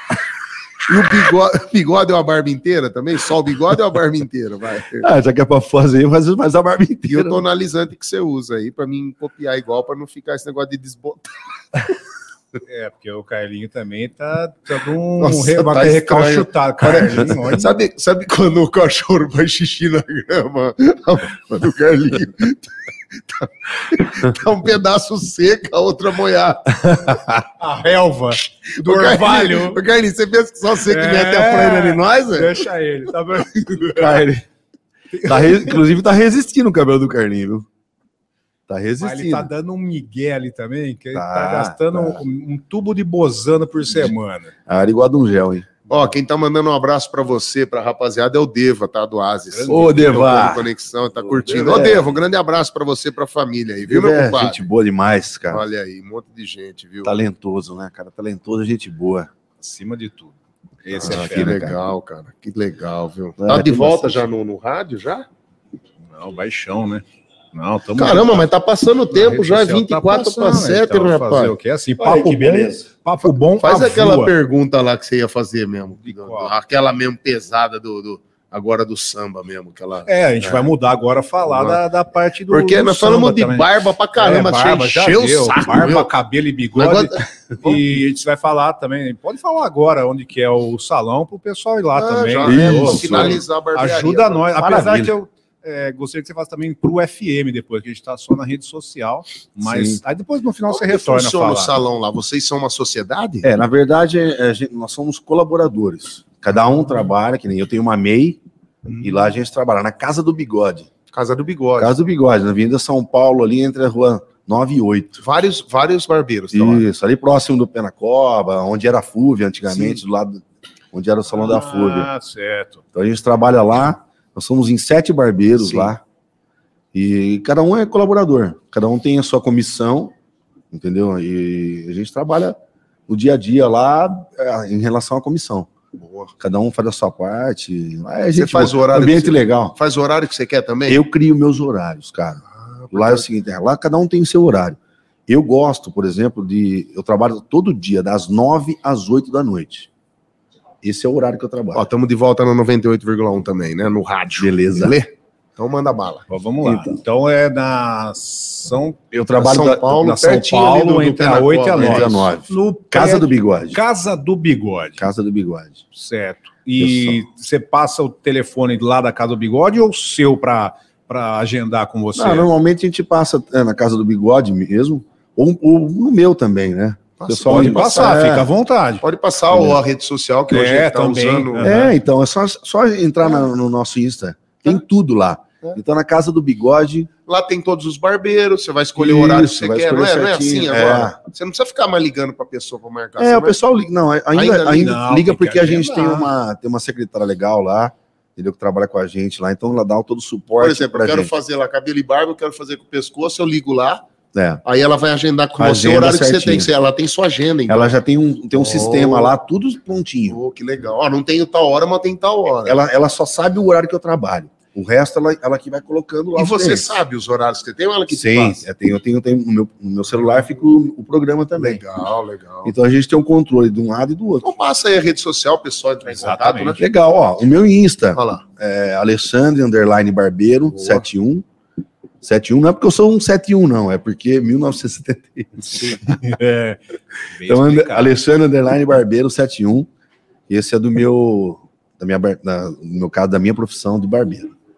E o bigode, bigode ou a barba inteira também? Só o bigode ou a barba inteira, vai. Ah, já que é pra fazer, mas faz a barba E o inteira. tonalizante que você usa aí, pra mim copiar igual, pra não ficar esse negócio de desbotar. É, porque o Carlinho também tá, tá de um Nossa, re- uma tá estranho. recalchutado. Carlinho, olha. Sabe, sabe quando o cachorro vai xixi na grama? A mão do Carlinho. Tá, tá um pedaço seco, a outra moiada. a relva do Ô, Carlinhos, orvalho. ô, Carlinhos, você pensa que só você que É. mete a frena em nós, velho? Deixa ele, tá vendo? Carlinho. Tá re- Inclusive, tá resistindo o cabelo do Carlinho, viu? Tá Mas ele tá resistindo. dando um migué ali também, que ele tá, Tá, gastando tá. Um, um tubo de bozana por semana. A área igual a de um gel, hein? Ó, quem tá mandando um abraço pra você, pra rapaziada, é o Deva, tá? Do Asis. Ô, Deva. Deva. Conexão, tá curtindo. Deva. Ô, Deva, um grande abraço pra você, e pra família aí, viu, meu É, compadre? gente boa demais, cara. Olha aí, um monte de gente, viu? Talentoso, né, cara? Talentoso, gente boa. Acima de tudo. Esse Ah, é que que fera. legal, cara. Que legal, viu? É, Tá de tem volta bastante. já no, no rádio, já? Não, baixão, né? Não, tamo Caramba, mas tá passando o tempo já, tá 24 pra 7, então, Fazer rapaz. o que assim, papo bom, papo bom, Faz a aquela voa. pergunta lá que você ia fazer mesmo. De do- qual? Aquela mesmo pesada do, do- Agora do samba mesmo, aquela... É, a gente vai mudar agora falar da, da parte do Porque do nós samba falamos de também. barba pra caramba, é, barba, você já encheu deu, o saco. barba, meu. cabelo e bigode. Agora- E a gente vai falar também, pode falar agora onde que é o salão pro pessoal ir lá Ah, também. já, né? é, Isso. vou finalizar a barbearia. Ajuda nós. Apesar Maravilha. que eu é, gostaria que você faça também pro FM depois, que a gente tá só na rede social, mas Sim. aí depois no final Como você que retorna a funciona o falar. salão lá? Vocês são uma sociedade? É, na verdade, é, a gente- nós somos colaboradores. Cada um trabalha, que nem eu tenho uma MEI, e lá a gente trabalha na Casa do Bigode. Casa do Bigode. Casa do Bigode, na Avenida São Paulo, ali entre a rua 9 e 8. Vários, vários barbeiros. estão lá. Isso, ali próximo do Penacoba, onde era a Fúvia antigamente, do lado onde era o Salão da Fúvia. Ah, certo. Então a gente trabalha lá, nós somos em sete barbeiros Sim. lá. E cada um é colaborador, cada um tem a sua comissão, entendeu? E a gente trabalha no dia a dia lá eh, em relação à comissão. Cada um faz a sua parte. Aí a gente faz o horário Ambiente que você- legal. Faz o horário que você quer também? Eu crio meus horários, cara. Ah, lá é o seguinte, é, lá cada um tem o seu horário. Eu gosto, por exemplo, de. Eu trabalho todo dia, das nove às oito da noite. Esse é o horário que eu trabalho. Ó, estamos de volta no 98,1 também, né? No rádio. Beleza. Beleza? Então manda bala. Bom, vamos lá. Então, Então. é na São, Eu trabalho São da- Paulo, na São pertinho Paulo, ali do- do entre a Penacoba, 8 e a entre a 9. nove. é No Casa pé- do Bigode. Casa do Bigode. Casa do Bigode. Certo. E você passa o telefone lá da casa do bigode ou o seu para agendar com você? é. Não, normalmente a gente passa é, na casa do bigode mesmo, ou, ou no meu também, né? O Passa- pessoal Pode me- passar, é. fica à vontade. Pode passar ou a rede social que É, hoje está também. usando. É. É, então, é só, só entrar na- no nosso Insta. Tem tudo lá. É. Então, na casa do bigode, Lá tem todos os barbeiros, você vai escolher o horário que Isso, você vai quer, não é? escolher Não é assim certinho, agora. Você não precisa ficar mais ligando pra pessoa pra marcar. É, você o vai- pessoal liga. Não, ainda, Ainda ainda, não, liga tem porque que a gente tem agendar. uma, tem uma secretária legal lá, entendeu? Que trabalha com a gente lá, então ela dá todo o suporte. Por exemplo, eu pra quero gente. fazer lá cabelo e barba, eu quero fazer com o pescoço, eu ligo lá, É. aí ela vai agendar com você o Agenda horário que você certinho. tem. que Ela tem sua agenda, então. Ela já tem um, tem um Oh. sistema lá, tudo prontinho. Ô, que legal. Ó, não tenho tal hora, mas tem tal hora. Ela, ela só sabe o horário que eu trabalho. O resto ela, ela que vai colocando lá. e os você clientes. sabe os horários que você tem ou ela que te Sei, passa? é, tem- eu tenho, tenho no, meu, no meu celular fica o, o programa também. Legal, legal. Então a gente tem um controle de um lado e do outro. Então passa aí a rede social, o pessoal entra em contato, né? Exatamente. Legal, ó. O meu Insta Olha lá. é Alexandre Underline Barbeiro, Boa. 71. 71 não é porque eu sou um 71, não, é porque 1970. É. Então, And- Alessandro Underline Barbeiro 71. Esse é do meu, da minha, bar- da- no meu caso, da minha profissão de barbeiro.